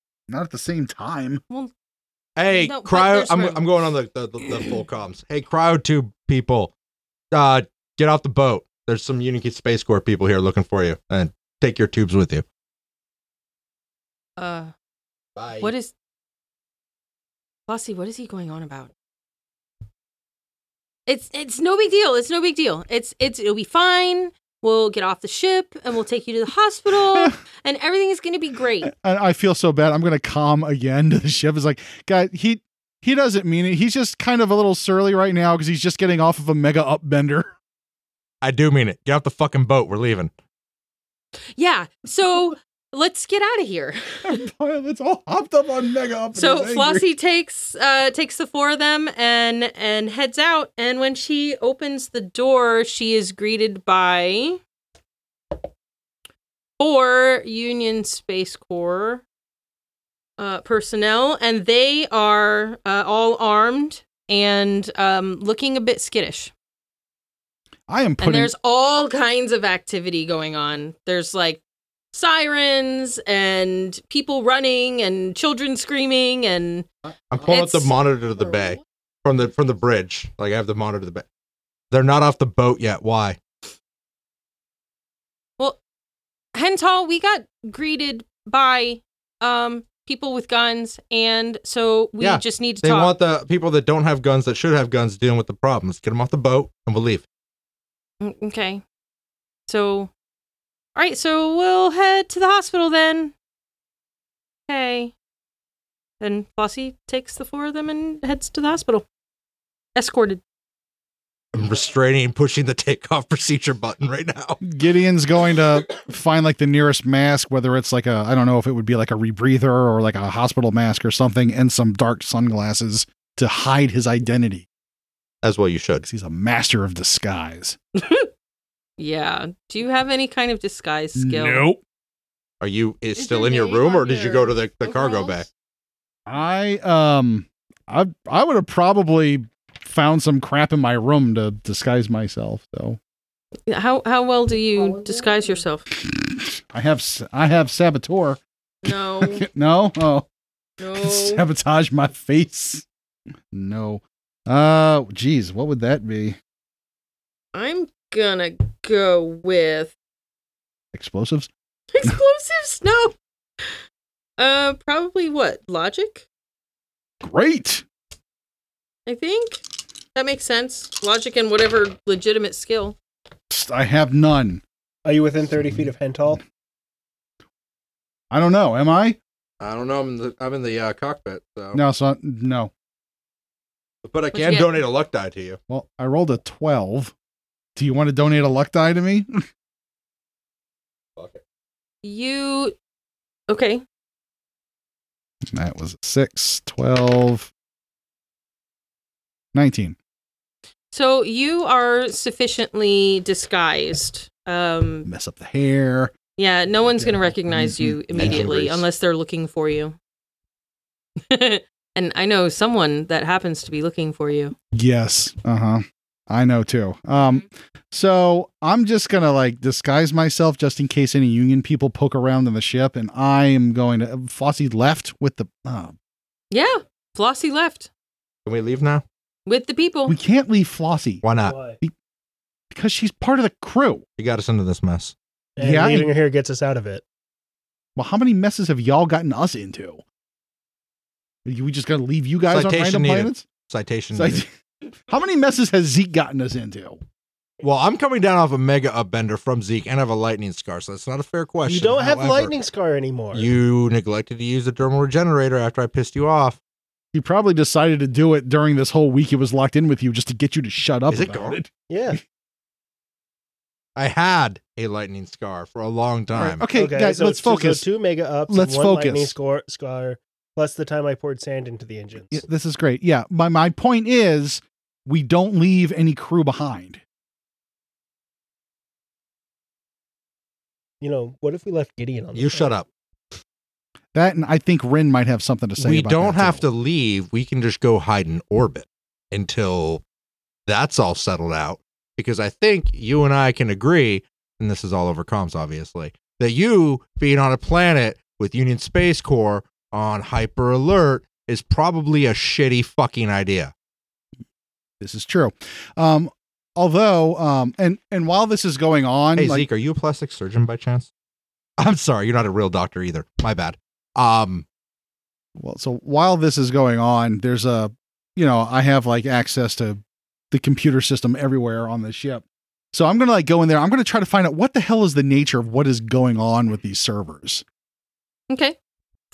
Not at the same time. Well, Hey, No, but cryo. there's I'm, room. I'm going on the, the, the, the full comms. Hey, cryo tube people, uh, get off the boat. There's some Unique Space Corps people here looking for you, and take your tubes with you. Uh, Bye. What is Flossie? What is he going on about? It's it's no big deal. It's no big deal. It's it's it'll be fine. We'll get off the ship and we'll take you to the hospital, and everything is going to be great. And I feel so bad. I'm going to calm again to the ship. It's like, guy, he he doesn't mean it. He's just kind of a little surly right now because he's just getting off of a mega upbender. I do mean it. Get off the fucking boat. We're leaving. Yeah. So let's get out of here. It's all hopped up on mega up. So Flossie takes uh takes the four of them and and heads out and when she opens the door she is greeted by four Union Space Corps uh personnel and they are uh, all armed and um looking a bit skittish. I am putting. And there's all kinds of activity going on. There's like sirens and people running and children screaming and I'm pulling up It's- the monitor to the bay from the from the bridge. Like I have the monitor to the bay. They're not off the boat yet. Why? Well, Hental, we got greeted by um people with guns, and so we just need to they talk. want the people that don't have guns that should have guns dealing with the problems. Get them off the boat and we'll leave. Mm, okay. So, all right. So we'll head to the hospital then. Okay. Then Flossie takes the four of them and heads to the hospital, escorted. I'm restraining and pushing the takeoff procedure button right now. Gideon's going to find like the nearest mask, whether it's like a I don't know if it would be like a rebreather or like a hospital mask or something, and some dark sunglasses to hide his identity. As well, you should. He's a master of disguise. Yeah. Do you have any kind of disguise skill? Are you is still in your room or did you go to the, the cargo bay? I um I I would have probably found some crap in my room to disguise myself though. How how well do you disguise yourself? I have s- I have saboteur. No. no? Oh. No. Sabotage my face. No. Uh geez, what would that be? I'm gonna go with Explosives? explosives. no. Uh, probably what logic? Great. I think that makes sense. Logic and whatever legitimate skill. Psst, I have none. Are you within 30 feet of Hental? I don't know. Am I? I don't know. I'm in the I'm in the uh, cockpit, so No, so no. but I What'd can you get? donate a luck die to you. Well, I rolled a 12. Do you want to donate a luck die to me? You okay? that was 6, 12, 19. So you are sufficiently disguised. Um, Mess up the hair. yeah, no one's gonna recognize you Mhm. immediately Measures. unless they're looking for you. and I know someone that happens to be looking for you. Yes. Uh huh. I know too. Um, so I'm just gonna like disguise myself just in case any Union people poke around in the ship, and I am going to. uh, Flossie left with the. Uh, Yeah, Flossie left Can we leave now? with the people. we can't leave Flossie Why not? Be- because she's part of the crew. You got us into this mess. And Yeah, I- leaving her here gets us out of it. Well, how many messes have y'all gotten us into? Are you- we just gonna leave you guys on random needed. planets? Citation. Cit- needed. how many messes has Zeke gotten us into? Well, I'm coming down off a mega upbender from Zeke and I have a lightning scar, so that's not a fair question. You don't have However, lightning scar anymore. You neglected to use the dermal regenerator after I pissed you off. He probably decided to do it during this whole week. It was locked in with you just to get you to shut up. Is it about gone? yeah. I had a lightning scar for a long time. Okay, guys, so let's two- so focus. two mega ups. Let's one Lightning focus. score, scar plus the time I poured sand into the engines. Yeah, this is great. Yeah, my my point is we don't leave any crew behind. You know, what if we left Gideon on? The You shut up. That and I think Rin might have something to say. We about don't that, have too. to leave. We can just go hide in orbit until that's all settled out. because I think you and I can agree, and this is all over comms, obviously, that you being on a planet with Union Space Corps on hyper alert is probably a shitty fucking idea. This is true. Um, although, um, and and while this is going on, Hey, like- Zeke, are you a plastic surgeon by chance? I'm sorry, you're not a real doctor either. My bad. Um, well, so while this is going on, there's a, you know, I have like access to the computer system everywhere on the ship. So I'm gonna like go in there. I'm gonna try to find out what the hell is the nature of what is going on with these servers. Okay.